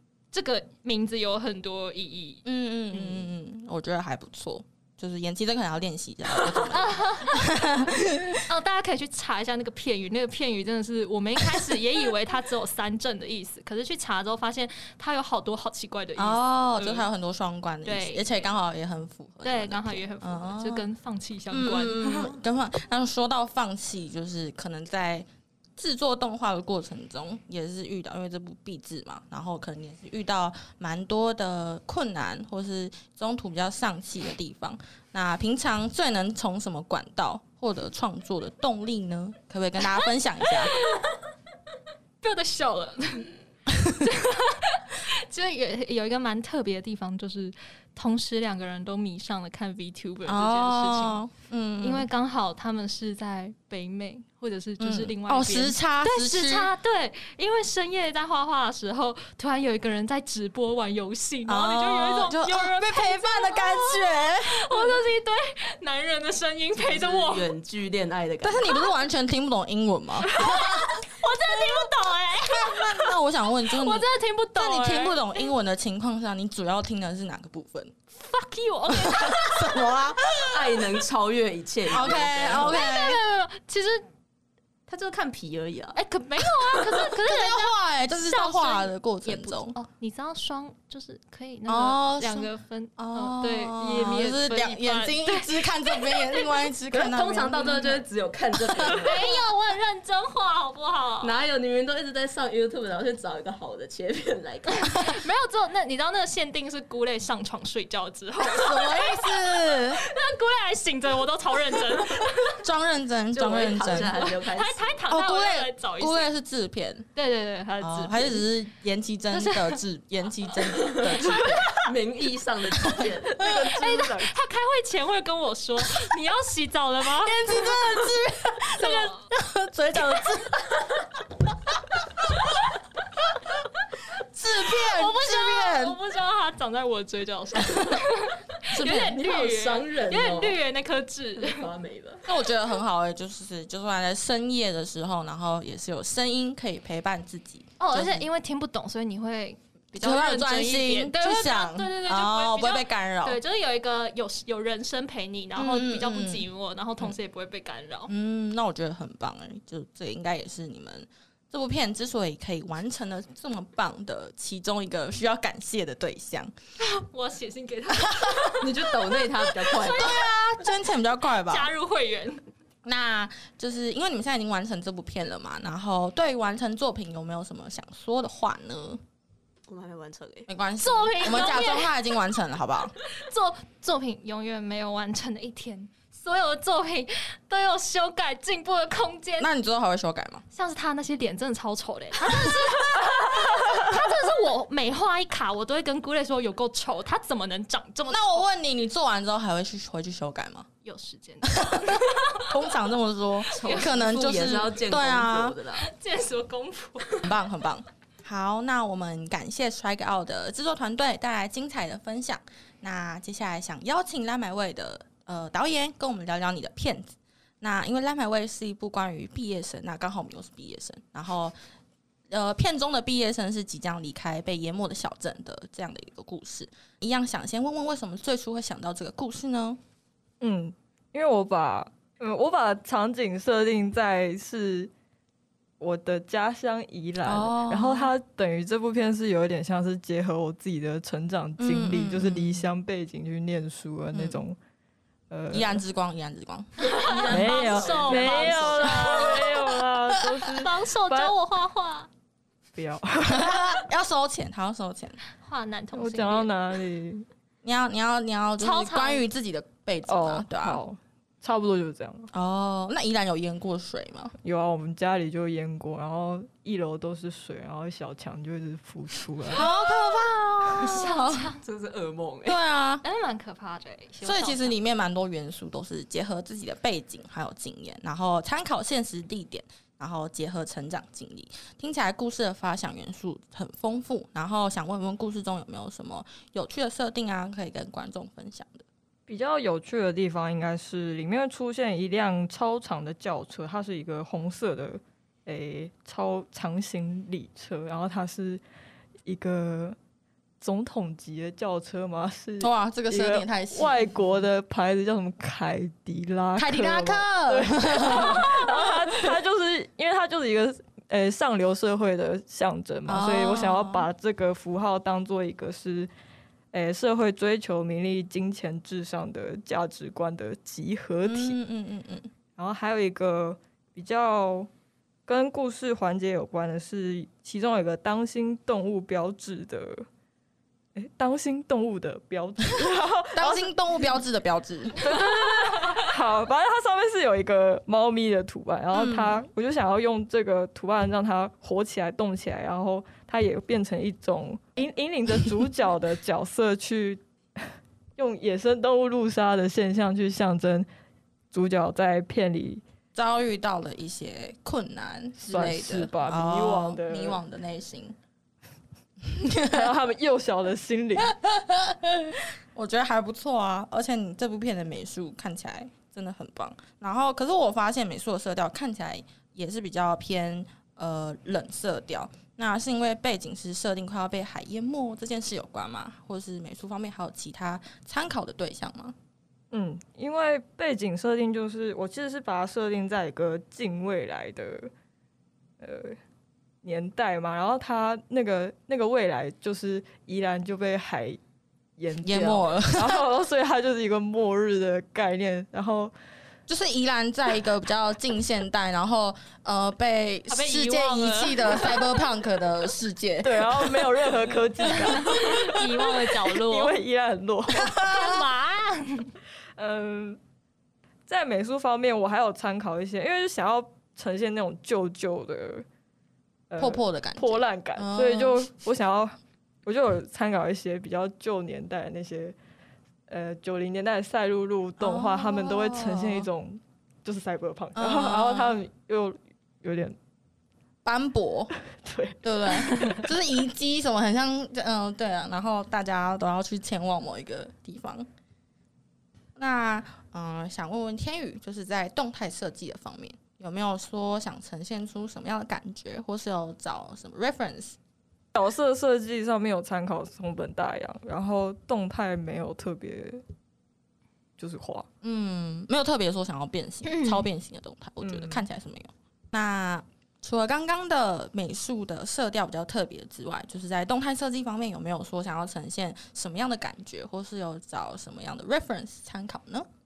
这个名字有很多意义，嗯嗯嗯嗯嗯，我觉得还不错。就是演技，这可能要练习一下。我怎么哦，大家可以去查一下那个片语，那个片语真的是我们一开始也以为它只有三正的意思，可是去查之后发现它有好多好奇怪的意思，哦，嗯就是它有很多双关的意对思，而且刚好也很符合你们对，的刚好片也很符哦合，就跟放弃相嗯关。嗯嗯嗯跟放，然后说到放弃，就是可能在制作动画的过程中，也是遇到，因为这部壁纸嘛，然后可能也是遇到蛮多的困难，或是中途比较丧气的地方。那平常最能从什么管道获得创作的动力呢？可不可以跟大家分享一下？不要再笑 了。就有有一个蛮特别的地方，就是同时两个人都迷上了看 VTuber 这件事情，哦，嗯因为刚好他们是在北美，或者是就是另外嗯哦哦一边时差，对时时区，差，对，因为深夜在画画的时候，突然有一个人在直播玩游戏，然后你就有一种、哦就有人哦被陪伴的感觉。我就是一堆男人的声音陪着我，我就是真的远距恋爱的感但觉。是你不是完全听不懂英文 吗？听不懂哎、那那我想问，就是你我真的听不懂、在嗯欸，你听不懂英文的情况下，你主要听的是哪个部分？ ，fuck you，OK，、 什么啊爱能超越一切。 ？OK 哦 OK，没有没有其实他就是看皮而已啊。哎、可没有啊，可是可是在画哎，就是在笑声画的过也程不中。哦，你知道双就是可以那哦个两个分哦，对，也也就是分两一眼半睛一只看这边，另外一只可看是那边。通常到最后就是只有看这个，没有，我很认真画，好不好？哪有你们都一直在上 YouTube，然后去找一个好的切片来看？没有，只有那你知道那个限定是姑类上床睡觉 之后，什么意思？那姑类还醒着，我都超认 真，装认真， 就装我一认躺下真。来就开始他。他一躺哦，下孤我就来类找一孤下，类是制片，对对对，他哦的还字是只是延期真的 制延期真的制片？名义上的切片，那个哎，他他开会前会跟 我说你要洗澡了吗？延期真的制这个嘴角的痣， 制片，我不制知道，我片，不知道他长在我的 嘴角上，制有点片。绿你好耶，伤人有点哦绿耶那颗痣。发霉吧？那我觉得很好哎、就是就算在深夜的时候，然后也是有声音可以陪伴自己。哦，就而是且因为听不懂，所以你会比就较会让认你专真一心点，对去对想，对对对，就哦，不不会会被比较。干扰。对，就是有一个有有人声陪你，然后嗯比较不嗯寂寞，然后同时也不会被干扰。嗯，那我觉得很棒哎，就这应该也是你们这部片之所以可以完成的这么棒的其中一个需要感谢的对象。我写信给他你就抖内他比较 快吧。 他捐钱比较快吧？加入会 员，那就是因为你们现在已经完成这部片了嘛，然后对于完成作品有没有什么想说的话呢？我们还没完成欸诶，没关系，作品我们假永装它已经完成了，好不 好？作作品永远没有完成的一天，所有的作品都有修改进步的空间。那你之后还会修改吗？像是他那些脸真的超 丑的，他真的是，他真的是我每画一卡，我都会跟姑类说有够丑，他怎么能长这 么丑？那我问你，你做完之后还会去回去修改吗？有时 间通常这么 说，可能就也是要见对工啊作，的啦。见什么功夫？很棒，很棒。好，那我们感谢 Strike Out 的制作团队带来精彩的分享。那接下来想邀请拉美味的呃导演跟我们聊聊你的片子。那因为拉美味是一部关于毕业生，那刚好我们又是毕业生，然后呃片中的毕业生是即将离开被淹没的小镇的这样的一个故事。一样想先问问为什么最初会想到这个故事呢？ 嗯，因为我把嗯我把场景设定在是我的家乡宜兰，哦然后它等于这部片是有一点像是结合我自己的成长经历，嗯嗯就是嗯离乡背景去念书的那种。呃，依然之光，依然之光。没帮有手没帮有 手啦，没有啦，都是 帮手教我画画，不要。要收钱，他要收钱。画男同我性讲到恋。哪里？你要，你要，你要，就超是长关于自己的背景啊，哦，对啊。好，差不多就是这样。哦，那宜兰有淹过水吗？有啊，我们家里就淹过，然后一楼都是水，然后小强就一直浮出来。 好可怕哦！真是噩梦哎、对 啊，哎，蛮可怕的欸。所以其 实里面蛮多元素都是结合自己的背景还有经验，然后参考现实地点，然后结合成长经历。听起来故事的发想元素很丰富，然后想问问故事中有没有什么有趣的设定啊，可以跟观众分享的？ 比较有趣的地方应该是里面会出现一辆超长的轿车，它是一个红色的诶、超长行李车，然后它是一个总统级的轿车吗？是哇，啊这个设定也太细。外国的牌子叫什么凯迪拉克吗？凯迪拉克，然后他 他就是因为他就是一个呃上流社会的象征哦嘛，所以我想要把这个符号当做一个是。呃社会追求名利、金钱至上的价值观的集合体。嗯嗯嗯 嗯，然后还有一个比较跟故事环节有关的是，其中有一个当心动物标志的，诶，当心动物的标志。当心动物标志的标志。好，反正它上面是有一个猫咪的图案，然后它，我就想要用这个图案让它活起来、动起来，然后它也变成一种引引领着主角的角色去用野生动物路杀的现象去象征主角在片里遭遇到了一些困难之类算是的，吧哦迷惘的迷惘的内心。还有他们幼小的心灵。我觉得还不错啊，而且你这部片的美术看起来真的很棒。然后，可是我发现美术的色调看起来也是比较偏呃冷色调，那是因为背景是设定快要被海淹没这件事有关吗？或是美术方面还有其他参考的对象吗？嗯，因为背景设定就是我其实是把它设定在一个近未来的呃年代嘛，然后它那个那个未来就是依然就被海淹淹掉，没了，然后所以它就是一个末日的概念，然后就是宜兰在一个比较近现代，然后呃被它被遗世界忘遗了弃的 cyberpunk 的世界。对，然后没有任何科技感，遗忘的角因 落，为依然 很弱。干嘛？嗯，在美术方面我还有参考一些，因为是想要呈现那种旧旧的、呃破破的感觉，破烂感，哦所以就我想要，我就有参考一些比较旧年代的那些，呃，九零年代的赛璐璐动画，哦他们都会呈现一种就是 cyberpunk，、嗯然后 然后他们又有点斑驳，对，对不对？ 就是遗迹什么，很像，嗯、对啊。然后大家都要去前往某一个地方。那，嗯、想问问天宇，就是在动态设计的方面，有没有说想呈现出什么样的感觉，或是有找什么 reference？角色设计上面有参考松本大洋，然后动态没有特别就是画。嗯，没有特别说想要变形、嗯超变形的动态，我觉得嗯看起来是没有。那除了刚刚的美术的色调比较特别之外，就是在动态设计方面，有没有说想要呈现什么样的感觉，或是有找什么样的 reference 参考呢？